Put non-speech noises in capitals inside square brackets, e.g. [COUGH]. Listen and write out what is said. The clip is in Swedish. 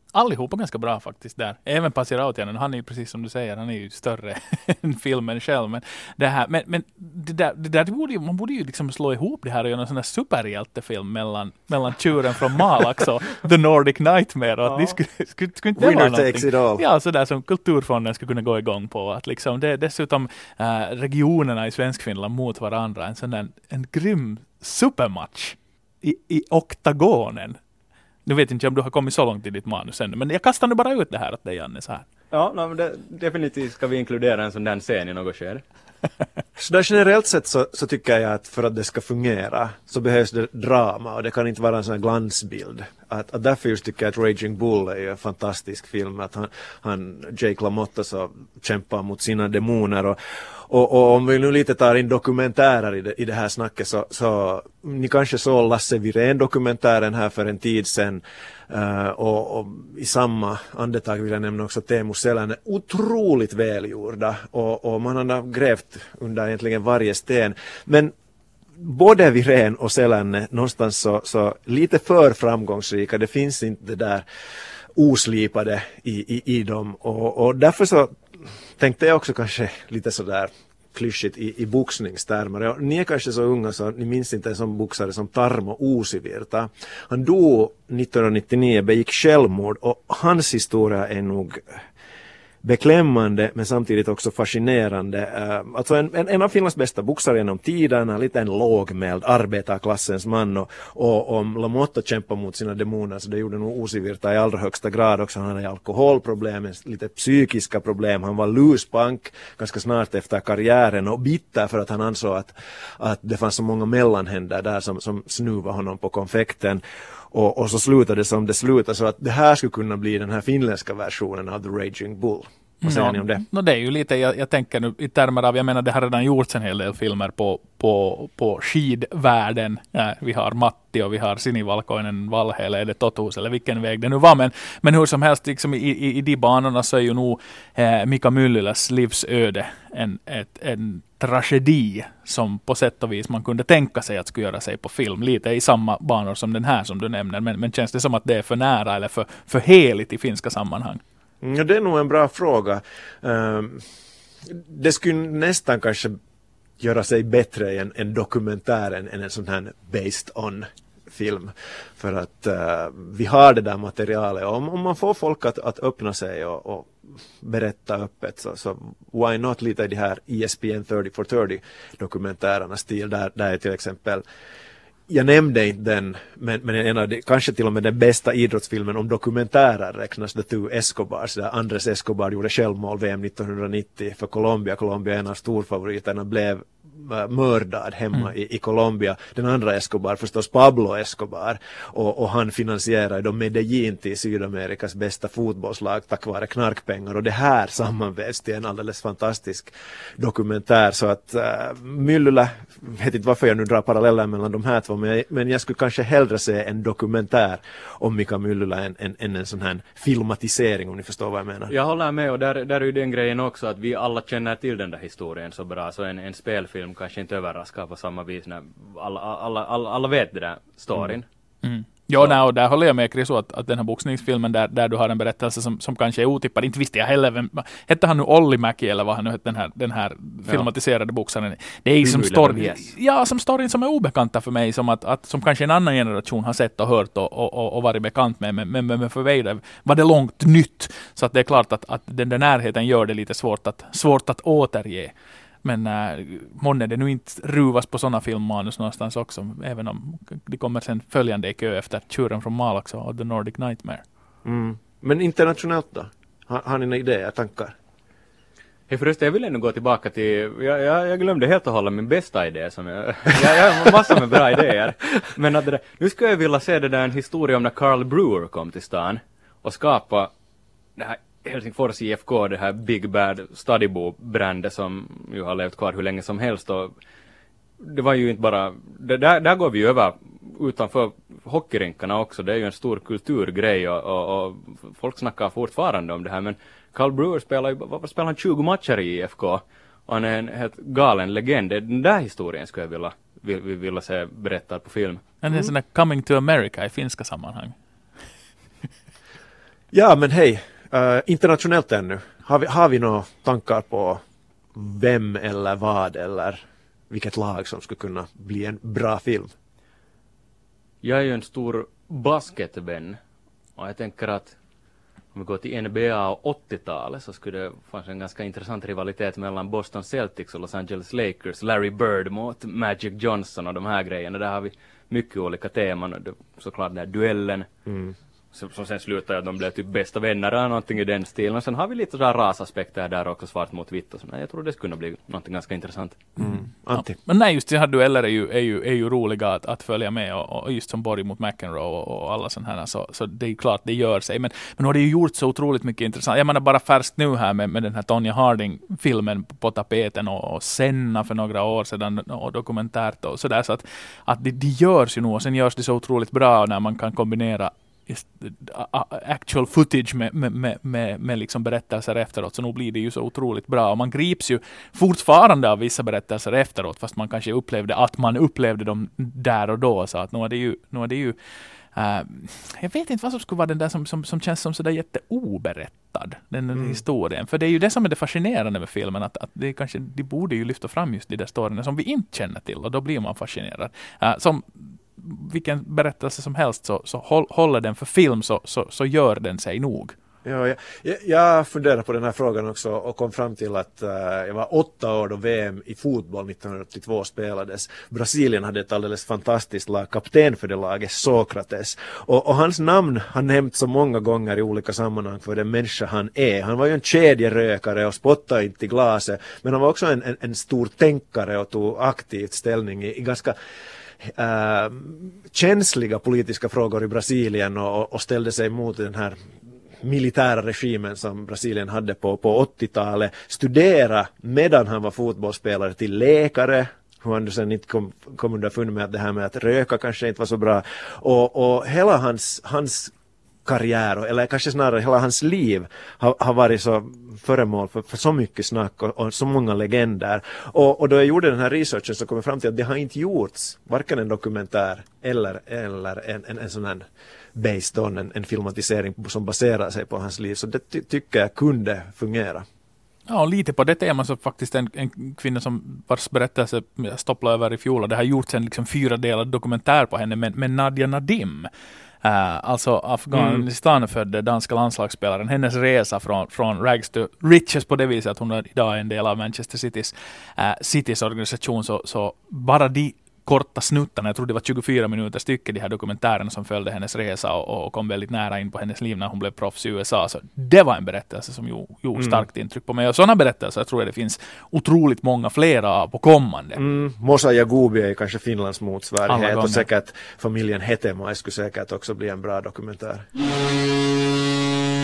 allihopa ganska bra faktiskt där. Även Pasi Rautiainen, han är ju precis som du säger, han är ju större [LAUGHS] än filmen själv. Men det här, men, men det där, det där borde ju, man borde ju liksom slå ihop det här och göra en sån här superhjältefilm mellan, mellan tjuren från Malax och [LAUGHS] The Nordic Nightmare. Och att ja. skulle, skulle, skulle inte Winner takes it all. Ja, sådär som Kulturfonden skulle kunna gå igång på. Att liksom, det är dessutom äh, regionerna i Svenskfinland mot varandra. En sån där, en grym supermatch i, i oktagonen nu vet inte jag om du har kommit så långt i ditt manus ännu, men jag kastar nu bara ut det här att det är Janne så här. Ja, no, men det, definitivt ska vi inkludera en sån där scen i något skede. [LAUGHS] så där generellt sett så, så, tycker jag att för att det ska fungera så behövs det drama och det kan inte vara en sån här glansbild. Att, att därför just tycker jag att Raging Bull är en fantastisk film. Att han, han Jake LaMotta så kämpar mot sina demoner och, och, och, om vi nu lite tar in dokumentärer i det, i det här snacket så, så ni kanske såg Lasse Wirén-dokumentären här för en tid sedan. Uh, och, och, i samma andetag vill jag nämna också Teemu Selänne, otroligt välgjorda. Och, och man har grävt under egentligen varje sten. Men både Wirén och Selänne någonstans så, så lite för framgångsrika, det finns inte det där oslipade i, i, i dem. Och, och därför så tänkte jag också kanske lite sådär klyschigt i, i boxningstermer. Ja, ni är kanske så unga så ni minns inte en sån boxare som Tarmo Uusivirta. Han dog 1999, begick självmord och hans historia är nog beklämmande men samtidigt också fascinerande. Uh, alltså en, en, en av Finlands bästa boxare genom tiderna, lite en lågmäld arbetarklassens man och, och om Lamotta kämpar mot sina demoner så det gjorde nog Osivirta i allra högsta grad också. Han hade alkoholproblem, lite psykiska problem, han var luspank ganska snart efter karriären och bitter för att han ansåg att, att det fanns så många mellanhänder där som, som snuvade honom på konfekten. Och, och så slutade det som det slutade så att det här skulle kunna bli den här finländska versionen av The Raging Bull. Vad säger ja, ni om det? No, det är ju lite, jag, jag, tänker nu i termer av, jag menar det har redan gjorts en hel del filmer på, på, på skidvärlden. Ja, vi har Matti och vi har Sinivalkoinen, Valhele, eller Totus eller vilken väg det nu var. Men, men hur som helst, liksom, i, i, i de banorna så är ju nog eh, Mika Myllyläs livsöde en, ett, en tragedi som på sätt och vis man kunde tänka sig att skulle göra sig på film. Lite i samma banor som den här som du nämner. Men, men känns det som att det är för nära eller för, för heligt i finska sammanhang? Mm, ja, det är nog en bra fråga. Ehm, det skulle nästan kanske göra sig bättre i en, en dokumentär än, än en sån här based on film. För att uh, vi har det där materialet och om, om man får folk att, att öppna sig och, och berätta öppet så, så why not lite i de här ESPN 30 for 30 dokumentärerna stil där, där är till exempel jag nämnde inte den, men, men en av de, kanske till och med den bästa idrottsfilmen om dokumentärer räknas The Two Escobars, där Andres Escobar gjorde självmål VM 1990 för Colombia. Colombia, en av storfavoriterna, blev mördad hemma i, i Colombia. Den andra Escobar förstås Pablo Escobar. Och, och han finansierar då Medellin till Sydamerikas bästa fotbollslag tack vare knarkpengar. Och det här sammanvävs till en alldeles fantastisk dokumentär. Så att äh, Myllylä, vet inte varför jag nu drar paralleller mellan de här två men jag, men jag skulle kanske hellre se en dokumentär om Mika Myllylä än, än, än en sån här filmatisering om ni förstår vad jag menar. Jag håller med och där, där är ju den grejen också att vi alla känner till den där historien så bra. Så en, en spelfilm kanske inte överraskar på samma vis när alla, alla, alla, alla vet det där storyn. Mm. Jo, nej, och där håller jag med Chris att, att den här boxningsfilmen där, där du har en berättelse som, som kanske är otippad, inte visste jag heller vem, hette han nu Olli Mäki eller vad han nu hette, den här, den här filmatiserade boxaren. Det är ju som story, ja, som storyn som är obekanta för mig, som att, att som kanske en annan generation har sett och hört och, och, och, och varit bekant med, men, men, men för mig var det långt nytt. Så att det är klart att, att den där närheten gör det lite svårt att, svårt att återge. Men äh, månne det nu inte ruvas på sådana filmmanus någonstans också, även om det kommer sen följande i kö efter Tjuren från Malax och The Nordic Nightmare. Mm. Men internationellt då? Har, har ni några idéer, tankar? Hey, förresten, jag vill ännu gå tillbaka till, jag, jag, jag glömde helt och hållet min bästa idé som jag, [LAUGHS] jag, jag har massor med bra idéer. Men att det där, nu skulle jag vilja se det där en historia om när Carl Brewer kom till stan och skapa det här Helsingfors IFK, det här Big Bad Studybo-brandet som ju har levt kvar hur länge som helst och det var ju inte bara, det, där, där går vi ju över utanför hockeyrinkarna också, det är ju en stor kulturgrej och, och, och folk snackar fortfarande om det här men Carl Brewer spelar ju, varför spelar han 20 matcher i IFK? Och han är en helt galen legend. Den där historien skulle jag vilja, vill, vilja se berättad på film. En mm. sån där Coming to America i finska sammanhang. ja men hej, Uh, internationellt ännu, har vi, har vi några tankar på vem eller vad eller vilket lag som skulle kunna bli en bra film? Jag är ju en stor basketvän och jag tänker att om vi går till NBA och 80-talet så skulle det fanns en ganska intressant rivalitet mellan Boston Celtics och Los Angeles Lakers. Larry Bird mot Magic Johnson och de här grejerna. Där har vi mycket olika teman. Såklart den här duellen. Mm som sen slutar att de blev typ bästa vänner eller någonting i den stilen. Och sen har vi lite sådär rasaspekter där också, svart mot vitt och sådär. Jag tror det skulle kunna bli någonting ganska intressant. Mm. Antti? Ja. Men nej, just de här dueller är ju, är ju, är ju roliga att, att följa med och, och just som Borg mot McEnroe och, och alla sådana här, så, så det är klart det gör sig. Men, men har det ju gjort så otroligt mycket intressant. Jag menar bara färskt nu här med, med den här Tonya Harding-filmen på tapeten och, och Senna för några år sedan och dokumentärt och sådär. Så att, att det, det görs ju nog och sen görs det så otroligt bra när man kan kombinera actual footage med, med, med, med, liksom berättelser efteråt, så nog blir det ju så otroligt bra. Och man grips ju fortfarande av vissa berättelser efteråt, fast man kanske upplevde att man upplevde dem där och då. Så att nu är det ju, nu är det ju Uh, jag vet inte vad som skulle vara den där som, som, som känns som sådär jätteoberättad, den mm. historien. För det är ju det som är det fascinerande med filmen, att, att det kanske, de borde ju lyfta fram just de där storyna som vi inte känner till, och då blir man fascinerad. Uh, som vilken berättelse som helst så, så håller den för film så, så, så gör den sig nog. Ja, jag, jag funderar på den här frågan också och kom fram till att uh, jag var åtta år då VM i fotboll 1982 spelades. Brasilien hade ett alldeles fantastiskt lag, kapten för det laget, Sokrates. Och, och, hans namn har nämnts så många gånger i olika sammanhang för den människa han är. Han var ju en kedjerökare och spottade inte i glaset, men han var också en, en, en stor tänkare och tog aktivt ställning i, i ganska äh, känsliga politiska frågor i Brasilien och, och ställde sig mot den här militära regimen som Brasilien hade på, på 80-talet, studera medan han var fotbollsspelare till läkare, hur han sen inte kom, kom underfund med att det här med att röka kanske inte var så bra. Och, och hela hans, hans karriär, eller kanske snarare hela hans liv har, har varit så föremål för, för så mycket snack och, och, så många legender. Och, och då jag gjorde den här researchen så kom jag fram till att det har inte gjorts varken en dokumentär eller, eller en, en, en sån här based on, en, en filmatisering som baserar sig på hans liv. Så det ty tycker jag kunde fungera. Ja, lite på det temat så faktiskt en, en kvinna som vars berättelse jag stopplade över i fjol och det har gjorts en liksom fyra delar dokumentär på henne med, med Nadia Nadim. Uh, alltså Afghanistan-födde mm. danska landslagsspelaren, hennes resa från, från rags to riches på det viset att hon är idag är en del av Manchester Citys, uh, Citys organisation, så, så bara de korta snuttarna, jag tror det var 24 minuter stycke, de här dokumentärerna som följde hennes resa och, och kom väldigt nära in på hennes liv när hon blev proffs i USA. Så det var en berättelse som gjorde, Mm. starkt intryck på mig. Och sådana berättelser tror jag det finns otroligt många flera av på kommande. Mm, Mosa Jagubi är kanske Finlands motsvarighet och säkert familjen Hetemäki skulle säkert också bli en bra dokumentär.